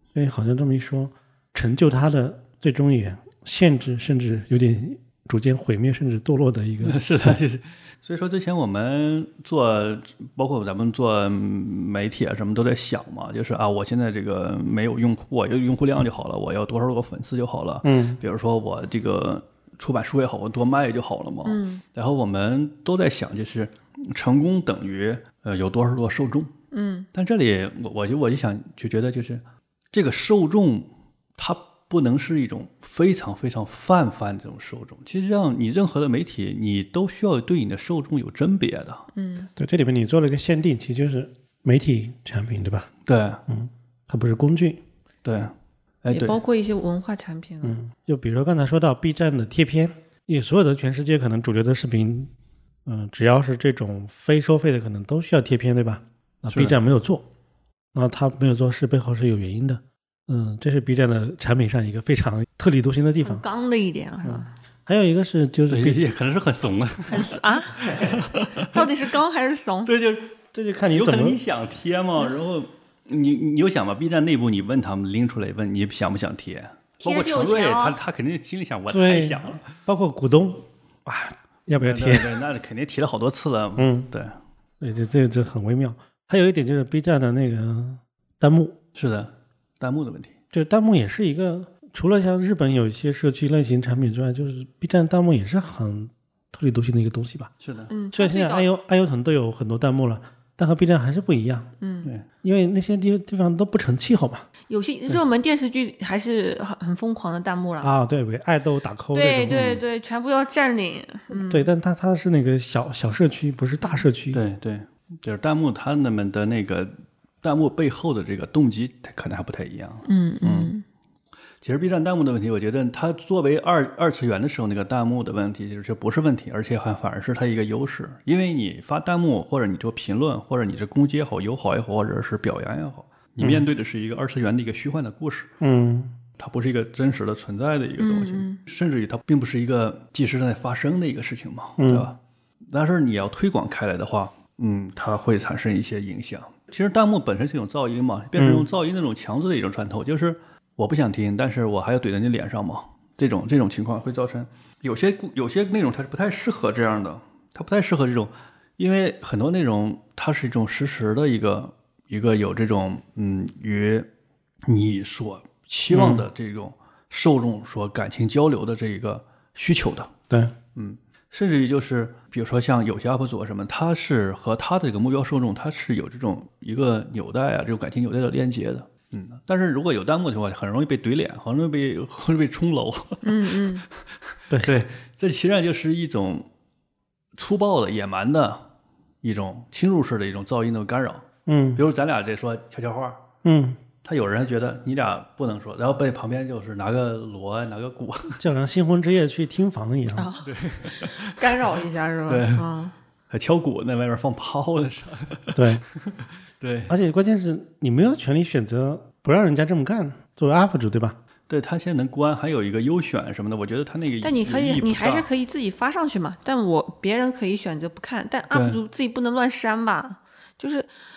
所以好像这么一说，成就他的最终也限制，甚至有点逐渐毁灭甚至堕落的 一个是的，就是所以说之前我们做，包括咱们做媒体啊什么都在想嘛，就是啊，我现在这个没有用户啊，有用户量就好了，我要多少个粉丝就好了。嗯，比如说我这个出版书也好，我多卖就好了嘛。嗯然后我们都在想，就是成功等于呃有多少个受众。嗯但这里我我就我就想就觉得就是这个受众，它不能是一种非常非常泛泛的这种受众。其实上你任何的媒体，你都需要对你的受众有甄别的。嗯对，这里面你做了一个限定，其实就是媒体产品，对吧？对它不是工具。对，哎也对包括一些文化产品了。嗯，就比如说刚才说到 B 站的贴片，也所有的全世界可能主流的视频，嗯、只要是这种非收费的，可能都需要贴片，对吧？那是的 B 站没有做，那它没有做是背后是有原因的。嗯，这是 B 站的产品上一个非常特立独行的地很方。刚的一点嗯啊是吧？还有一个是就是对 B 也可能是很怂 的，很怂啊， 到底是刚还是怂？嗯对，就这就看你有可怎能么你想贴嘛，嗯然后你你就想吧，B 站内部你问他们拎出来问你想不想贴，包括贴就哦陈瑞行他他肯定心里想我太对想了，包括股东啊，要不要对贴？对，那肯定提了好多次了，嗯，对，对，这这这很微妙。还有一点就是 B 站的那个弹幕，是的，弹幕的问题，就是弹幕也是一个，除了像日本有一些社区类型产品之外，就是 B 站弹幕也是很特立独行的一个东西吧。是的，嗯，虽然他现在最早哎爱优爱优腾都有很多弹幕了，但和 B 站还是不一样，嗯，对，因为那些地地方都不成气候嘛。有些嗯热门电视剧还是很很疯狂的弹幕了。啊，对，为爱豆打 call 这对嗯种。对对，全部要占领。嗯，对，但它它是那个小小社区，不是大社区。对对，就是弹幕他们的那个弹幕背后的这个动机，它可能还不太一样。嗯嗯其实 B 站弹幕的问题，我觉得它作为二二次元的时候，那个弹幕的问题就是不是问题，而且还反而是它一个优势，因为你发弹幕或者你做评论，或者你是攻击也好、友好也好，或者是表扬也好，你面对的是一个二次元的一个虚幻的故事，嗯，它不是一个真实的存在的一个东西，嗯甚至于它并不是一个即时正在发生的一个事情嘛，嗯对吧？但是你要推广开来的话，嗯，它会产生一些影响。其实弹幕本身是一种噪音嘛，变成用噪音那种强制的一种穿透，就是我不想听，但是我还要怼在你脸上嘛，这种这种情况会造成有些故有些内容它是不太适合这样的，它不太适合这种，因为很多内容它是一种实时的一个一个有这种嗯与你所期望的这种受众所感情交流的这一个需求的，对，嗯，甚至于就是比如说像有些 UP 主啊什么，他是和他的这个目标受众，他是有这种一个纽带啊，这种感情纽带的链接的。嗯，但是如果有弹幕的话，很容易被怼脸，很容易被很容易被冲楼。 嗯嗯，对，这其实上就是一种粗暴的、野蛮的一种侵入式的一种噪音的干扰。比嗯如咱俩这说悄悄话，嗯，他有人还觉得你俩不能说，然后被旁边就是拿个锣啊拿个鼓，就好像新婚之夜去听房一样。啊干扰一下是吧？对嗯还敲鼓，那外面放炮的声。对，对，而且关键是你没有权利选择不让人家这么干，作为 UP 主对吧？对他现在能关，还有一个优选什么的，我觉得他那个但你可意义以，不你还大是可以自己发上去嘛。但我别人可以选择不看，但 UP 主自己不能乱删吧？就是